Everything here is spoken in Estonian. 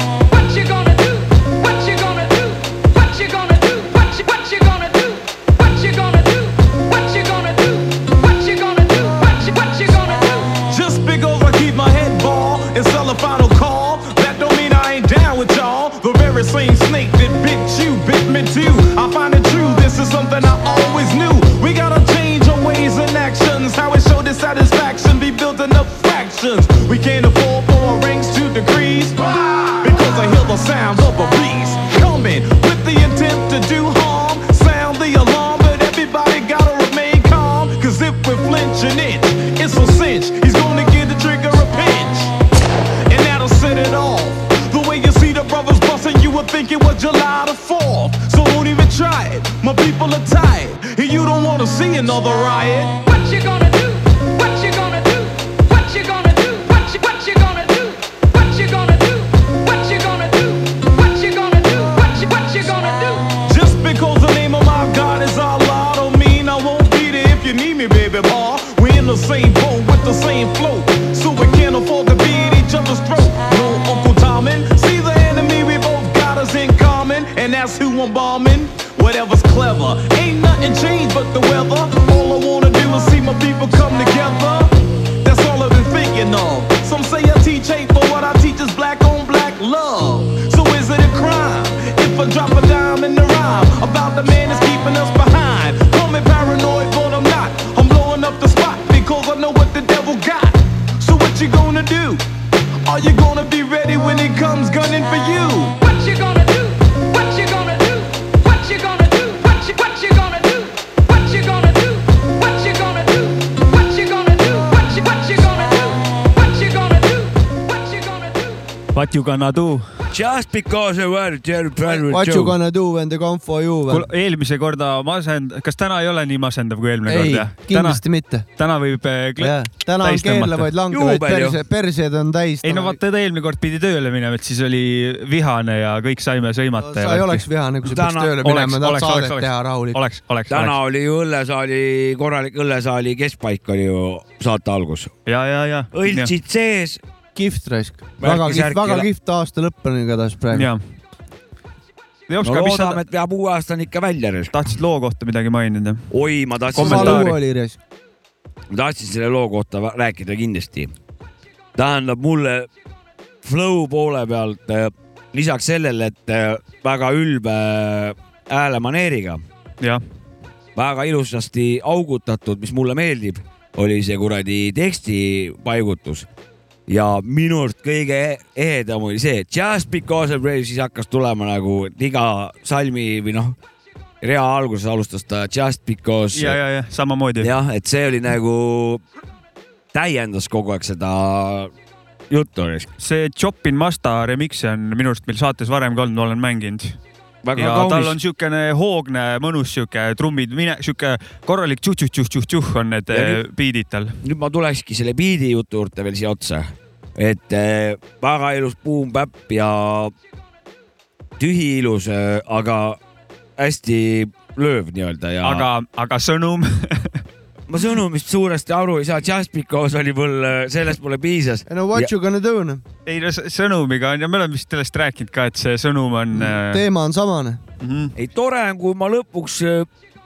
What you gonna do? What you gonna do? What you gonna do? What you what you gonna do? What you gonna do? What you gonna do? What you gonna do? What you what you gonna do? Just because I keep my head ball and sell a final call, that don't mean I ain't down with y'all. The very same snake that bit you bit me too. I find it true, this is something I always knew. We gotta change our ways and actions. How it show dissatisfaction be building up fractions. We can't afford for our ranks to decrease because I hear the sounds of a beast coming with the intent to do harm. Sound the alarm, but everybody gotta remain calm. Cause if we flinch an inch, it's a cinch. He's gonna give the trigger a pinch. And that'll set it off. The way you see the brothers busting, you would think it was July the 4th. So don't even try it. My people are tired. And you don't wanna see another riot. What you gonna do? What you gonna do? What you gonna do? What you what you gonna do? What you gonna do? What you gonna do? What you gonna do? What you what you gonna do? Just because the name of my God is Allah don't mean I won't be there if you need me, baby boy. embalming? Whatever's clever. Ain't nothing changed but the weather. All I wanna do is see my people come together. That's all I've been thinking of. Some say I teach hate, but what I teach is black on black love. So is it a crime if I drop a dime in the rhyme about the man that's keeping us behind? Call me paranoid, but I'm not. I'm blowing up the spot because I know what the devil got. So what you gonna do? Are you gonna be ready when it comes gunning for you? What you gonna do? What you gonna do? What you gonna do? What you what you gonna do? What you gonna do? What you gonna do? What you gonna do? What you what you gonna do? What you gonna do? What you gonna do? What you gonna do ? Just because you were your friend with What you Joe . gonna do when they come for you ? kuule , eelmise korda masend- , kas täna ei ole nii masendav kui eelmine ei kord jah ?, kindlasti mitte . täna võib äh, kle- jaa , täna on täis tõmmata. keerlevaid langevaid Juubel ju. perse , perseid on täis . ei no vaata , ta eelmine kord pidi tööle minema , et siis oli vihane ja kõik saime sõimata . sa ei oleks vihane , kui sa peaks Täna- tööle oleks- minema , tahad oleks- oleks- saadet oleks. teha rahulikult . oleks , oleks , täna oleks . oli ju õllesaali , korralik õllesaali keskpaik oli ju saate algus . ja , ja , ja . õltsid sees . kihvt raisk . väga kihvt , särki väga üle. kihvt aasta lõpp on igatahes praegu . ja . Jops no ka , mis sa loodame , et veab uue aasta on ikka välja . tahtsid loo kohta midagi mainida ? oi , ma tahtsin , Kommentaari. Salu oli raisk . ma tahtsin selle loo kohta va- rääkida kindlasti . tähendab mulle flow poole pealt eh, lisaks sellele , et eh, väga ülbe häälemaneeriga , jah , väga ilusasti augutatud , mis mulle meeldib , oli see kuradi teksti paigutus . ja minu arust kõige ehedam oli see , et just because I pray , siis hakkas tulema nagu et iga salmi või noh , rea alguses alustas ta just because ja , ja , ja samamoodi . jah , et see oli nagu , täiendas kogu aeg seda juttu . see Chopin Masta remix on minu arust meil saates varem ka olnud , ma olen mänginud . väga ja tal on kaunis . siukene hoogne , mõnus siuke trummid , mine siuke korralik tšuh-tšuh-tšuh-tšuh-tšuh on need Ja eh, nüüd- beat'id tal . nüüd ma tulekski selle biidi jutu juurde veel siia otsa , et eh, väga ilus buum-päpp ja tühi ilus , aga hästi lööv nii-öelda ja aga... aga , aga sõnum , ma sõnumist suuresti aru ei saa , Just Because oli mul , sellest mulle piisas . ei no what you gonna do noh , ei no s- sõnumiga on ja me oleme vist sellest rääkinud ka , et see sõnum Mm. on . äh, teema on samane . ei tore on , kui ma lõpuks eh,